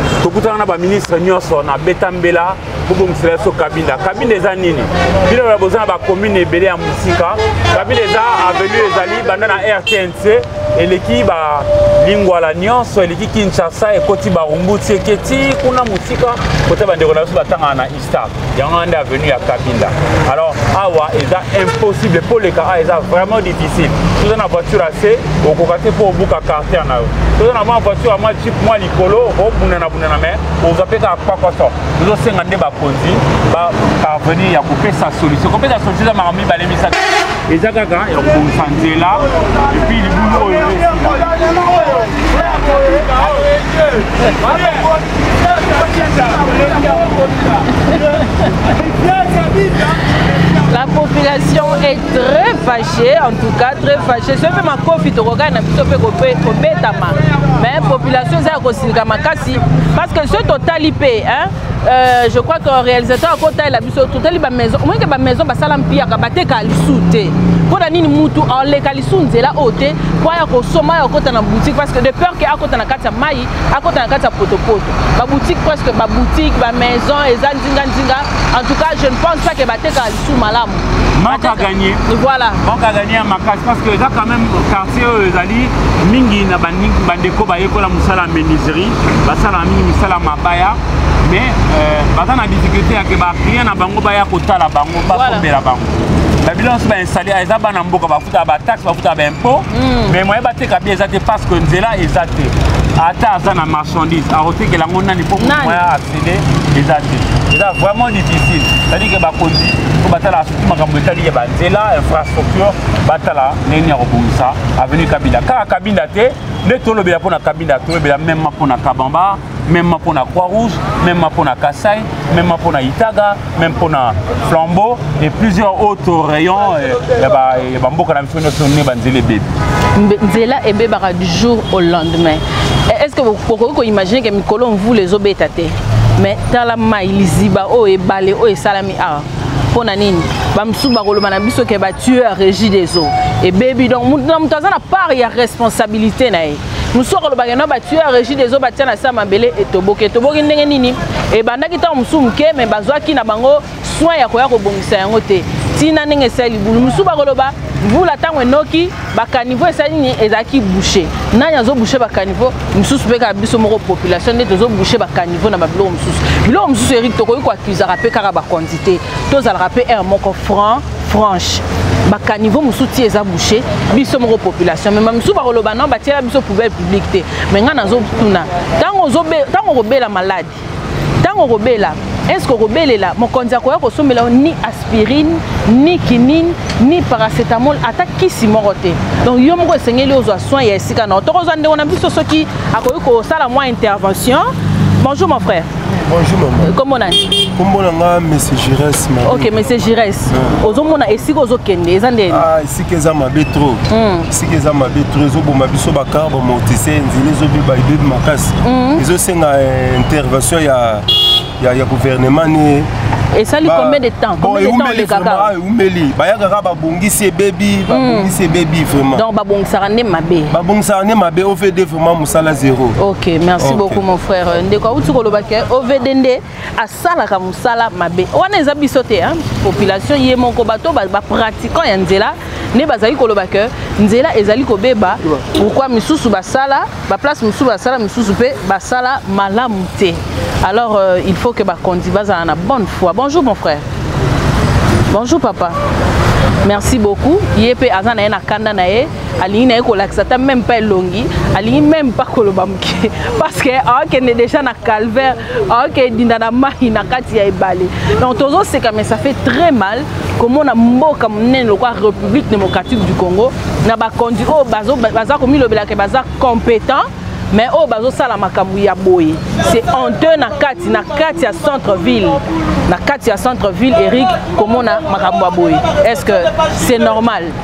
tokutana na baministre nyonso na beta mbela bobongisela biso kabinda kabinda eza nini bino bala boza na bacommune ebele ya mosika kabinda eza avenu ezali banda na rtnc eleki balingwala nyonso eleki kinshasa ekoti barumbuti eketi kuna mosika kota bandeko na biso batangana na stable yango wana nde avenue ya kabinda alors awa eza impossible mpo leka awa eza vraiment difficile toza na voiture ya se okoka te mpo obuka carter na yo toza na mwa voiture ya mwa jip mwa likolo obundana bundana mai ozwa mpe kaka pakoso tozosenga nde bakonzi baparvenir ya kopesa solution kopesa solution eza maka mibale misato eza kaka ya kobongisa nzela epuis libulu oyo esila La population est très fâchée, en tout cas très fâchée. Ce fait ma coffee to regarde na biso pe ko pe ko betama. Mais population za ko silika makasi parce que ce total IP hein euh, je crois que réalisateur ko taila biso total ba maison. Moi que ba maison ba sala mpiaka ba teka lisute. mpo na nini mutu aleka lisu nzela oyo te mpo aya kosoma ya kokota na boutique parce que de peur ke akota na kati ya mai akota na kati ya potopoto baboutique presque baboutique bamaison eza nzinga nzinga en tout cas je ne pense pas ke batekaka lisusu malamu manque à gagner voilà manque à gagner ya makasi parce que eza quand même quartier oyo ezali mingi na bandeko bayekola mosala ya menuiserie basalaka mingi misala mabaya mais euh, baza na difficulté yake baclient na bango baya kotala bango bakombela bango mais bino nyonso bainstalle eza bana mboka bafutaka bataxe bafutaka baimpo hmm. mais moye bateka bie eza te parce que nzela eza te ata aza na marchandise akotekela yango nani mpo moye accéder eza te eza vraiment difficile cetadi ke bakonzi po batala soki makambo etali ya banzela infrastructure batala ndenge nini ya kobongisa avenue kabila kaka kabinda te nde tolobela mpo na kabinda tolobela meme mpo na kabamba meme mpo na croix rouge meme mpo na kasai meme mpo na itaga meme mpo na flambeau et plusieurs autres rayons eh, ya bamboka na biso nyonso nde banzela ebebi nzela ebebaka du jour au lendemain eh, est ce que bokoki koimagine ke mikolo mvula ezobeta te mais tala mai liziba oyo ebale oyo esalami awa mpo na nini bamosusu bakoloba na biso ke batue ya régie des eaux ebebi donc moto aza na part ya responsabilité na ye mosusu akolobaka na batuyo ya régie des eaux batia na se ya mabele etoboki etoboki ndenge nini ebandaki ntango mosusu moke me bazwaki na bango soin ya koya kobongisa yango te ntina ndenge esali libulu mosusu bakoloba mvula ntango enoki bakanivo esali nini ezalaki bouche nani azobouche bakanivo mosusu mpe kaka biso moko population nde tozobouche bakanivo na babiloko mosusu biloko mosusu erik tokoki koakizaka mpe kaka bakonzi te tozalaka mpe heure moko franc franche bacaniveau mosusu ti eza bouche biso moko population mema misusu bakoloba non batiela biso poubelle publique te me ngai nazotuna ntango okobela maladi ntango okobela eske okobelela mokonzi akoya kosombela yo ni aspirine ni kinine ni paracetamol ata kisi moko te donc yo moko esengeli ozwa soin ya esika na yo tokozwa ndeko na biso soki akoki kosala mwa intervention bonjour mon frère Bonjour maman. Comment on dit Comment on a monsieur Gires maman. OK monsieur Gires. Ah. Ozo mona esiko ozo kende eza ndeni. Ah esiko eza mabe trop. Hmm. Esiko eza mabe trop ezo boma biso ba car ba mortise nzile ezo biba ibe makasi. Hmm. Ezo senga eh, intervention ya ya ya gouvernement ni esali combien de temps combien de temps olekaka eumeli bayaka kaka babongisi ebebi babongisi ebebi vraiment donc babongisaka nde mabe babongisaka nde mabe ovd vraiment sala zero ok merci okay. beaucoup mon frère ndeko auti koloba ke ovd nde asalaka mosala mabe wana eza biso te population ye moko bato bapratiquant ya nzela nde bazali koloba ke nzela ezali kobeba pourkui misusu basala baplace mosusu basala misusu mpe basala malamu te alors euh, il faut que bakonzi bazala na bonne foi bonjour mon frère bonjour papa merci beaucoup ye mpe aza na ye na kanda na ye alingi na ye kolakisa ata meme pas elongi alingi meme pas koloba moke parce que aokende déjà na calvaire aokedinda na mai na kati ya ebale donc tozoseka mais ça fait très mal komona mboka monene lokola république démocratique du congo na bakondi oyo baza komilobelaka baza compétent mais oyo bazosala makambo ya boye c'est honteux na kati na kati ya centre ville na kati ya centre ville eric komona makambo ya boye est ce que c'est normal